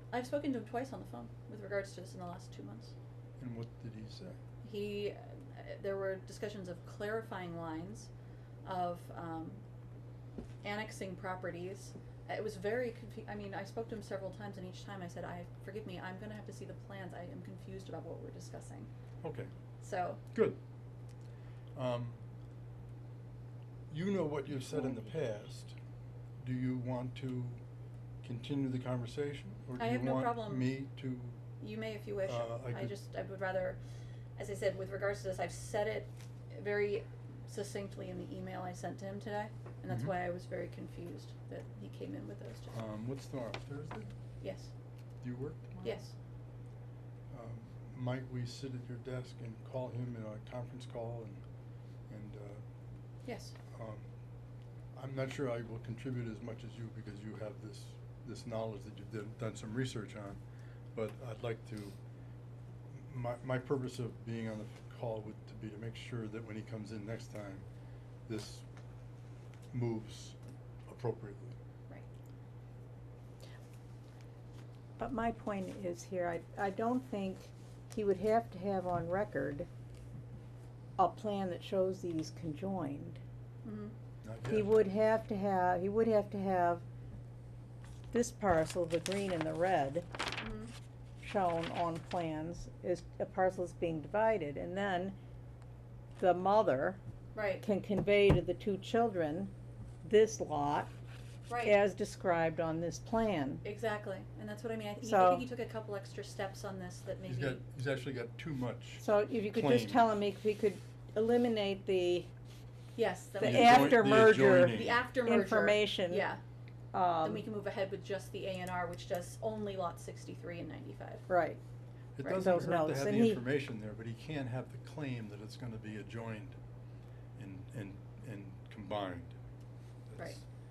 I've spoken to him twice on the phone with regards to this in the last two months. And what did he say? He, uh, there were discussions of clarifying lines, of um, annexing properties. Uh, It was very confu- I mean, I spoke to him several times, and each time I said, "I forgive me, I'm going to have to see the plans. I am confused about what we're discussing." Okay, So good. Um, you know what you've said in the past. Do you want to continue the conversation? I have no Or do you want problem. me to, You may if you wish. Uh, I I could- just, I would rather, as I said, with regards to this, I've said it very succinctly in the email I sent to him today, and that's Mhm. why I was very confused that he came in with those today. um, what's tomorrow, Thursday? Yes, Do you work tomorrow? yes. Um, might we sit at your desk and call him in a conference call and, and, uh, Yes. um, I'm not sure I will contribute as much as you because you have this, this knowledge that you've done, done some research on. But I'd like to, my, my purpose of being on the call would to be to make sure that when he comes in next time, this moves appropriately. Right. But my point is here, I, I don't think he would have to have on record a plan that shows these conjoined. Mm-hmm. Not He yet. would have to have, he would have to have this parcel, the green and the red, Mm-hmm. shown on plans as a parcel is being divided, and then the mother Right, can convey to the two children this lot right. as described on this plan. Exactly. And that's what I mean. I, he, I So- think he took a couple extra steps on this that He's maybe. got, he's actually got too much. So if you could just Claim. tell him if he could eliminate the, Yes, that The we adjoin- can- after the merger- adjoining. The after merger. information. Yeah, then we um, can move ahead with just the A and R, which does only lot sixty-three and ninety-five. right, It Right. doesn't Those hurt to notes, have the and he- information there, but he can't have the claim that it's gonna be adjoined and, and, and combined. Right. That's-